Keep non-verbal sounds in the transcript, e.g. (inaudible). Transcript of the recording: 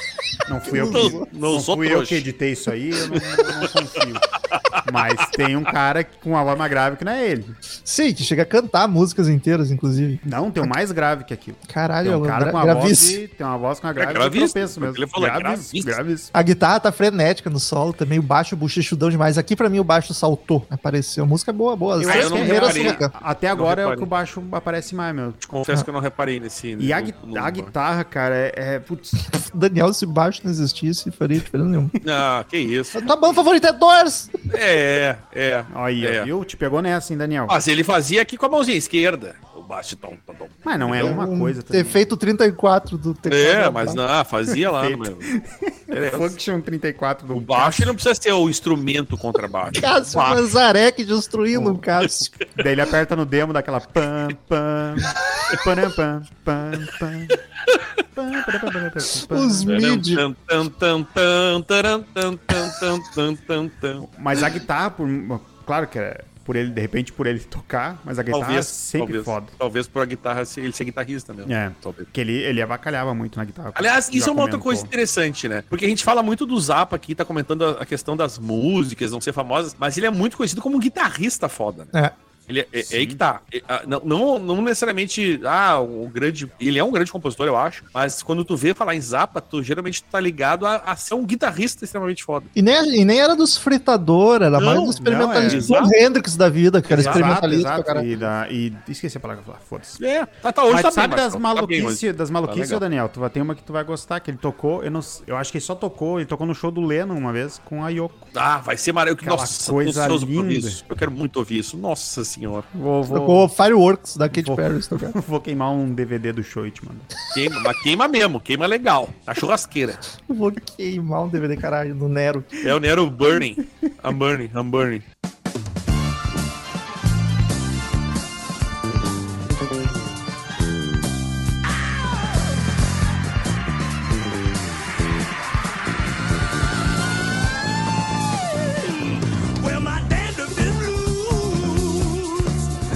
Não fui eu que, Não, não não sou fui eu trouxa. que editei isso aí, eu não, eu não confio. Mas tem um cara com uma voz mais grave que não é ele. Sim, que chega a cantar músicas inteiras, inclusive. Não, tem um mais grave que aquilo. Tem Caralho, é um cara gra- com uma voz gravíssimo. de, tem uma voz com uma grave É gravíssimo, penso porque mesmo. ele falou, é gravíssimo, gravíssimo. gravíssimo. A guitarra tá frenética no solo também, o baixo bochechudão demais. Aqui pra mim o baixo saltou, apareceu. A música é boa, boa. As Eu acho três que é primeiras reparei. ficam. Até Não agora é o reparei. que o baixo aparece mais, meu. Confesso que eu não reparei nesse. E a, no- gui- no- a guitarra, cara, é. é- putz, Daniel, se o baixo não existisse, faria diferença nenhuma. (laughs) Ah, que isso. Tá bom, favorito é Doors! É, é. Aí, ó, é. Ah, viu? Te pegou nessa, hein, Daniel? Mas ele fazia aqui com a mãozinha esquerda. O baixo tom, tom, tom. Mas não é uma coisa Ter também. feito 34 do teclado. É, mas não, fazia lá. Meu. Function 34 do O baixo ele não precisa ser o instrumento (laughs) contrabaixo. Cássio Manzarek destruindo o Cássio. Daí ele aperta no demo daquela pam, pam, param, pam, pam, pam, pam, param, pam, param, pam, pam. Os mid. Tan, tan, tan, tan, taran, tan, tan, tan, tan, tan, tan. Mas a guitarra, por, claro que é por ele, de repente, por ele tocar, mas a guitarra é Talvez, sempre talvez, foda. talvez por a guitarra ser- ele ser guitarrista mesmo. É, Talvez. porque ele, ele avacalhava muito na guitarra. Aliás, Já isso é uma outra comentou. coisa interessante, né? Porque a gente fala muito do Zappa aqui, tá comentando a a questão das músicas, não ser famosas, mas ele é muito conhecido como um guitarrista foda, né? É. Ele é, é- é aí que tá. É, ah, não, não, não necessariamente, ah, o grande. Ele é um grande compositor, eu acho. Mas quando tu vê falar em Zappa, tu geralmente tá ligado a, a ser um guitarrista extremamente foda. E nem, e nem era dos fritador, era Não, mais dos não, experimentalistas. é, Jimi Hendrix da vida, cara. Exato, experimentalista, Exato, cara. exato. E, da, e esqueci a palavra que eu ia falar, foda-se. É, tá, tá hoje Mas tá sabe bem, das Marcão, tá bem maluquices, hoje. das maluquices, legal. Daniel? Tu vai ter uma que tu vai gostar, que ele tocou, eu, não, s- eu acho que ele só tocou, ele tocou no show do Lennon uma vez com a Yoko. Ah, vai ser maravilhoso. Aquela Nossa, tô coisa ansioso por linda. isso. Eu quero muito ouvir isso. Nossa senhora. Vou, vou, Tocou Fireworks da Katy Vou. Perry. tá tocar. vou queimar um DVD do Shoit, mano. Queima, mas queima mesmo, queima legal. A churrasqueira. Eu (laughs) Vou queimar um DVD, caralho, do Nero. É o Nero Burning. I'm burning, I'm burning. Well, my dandruff is loose,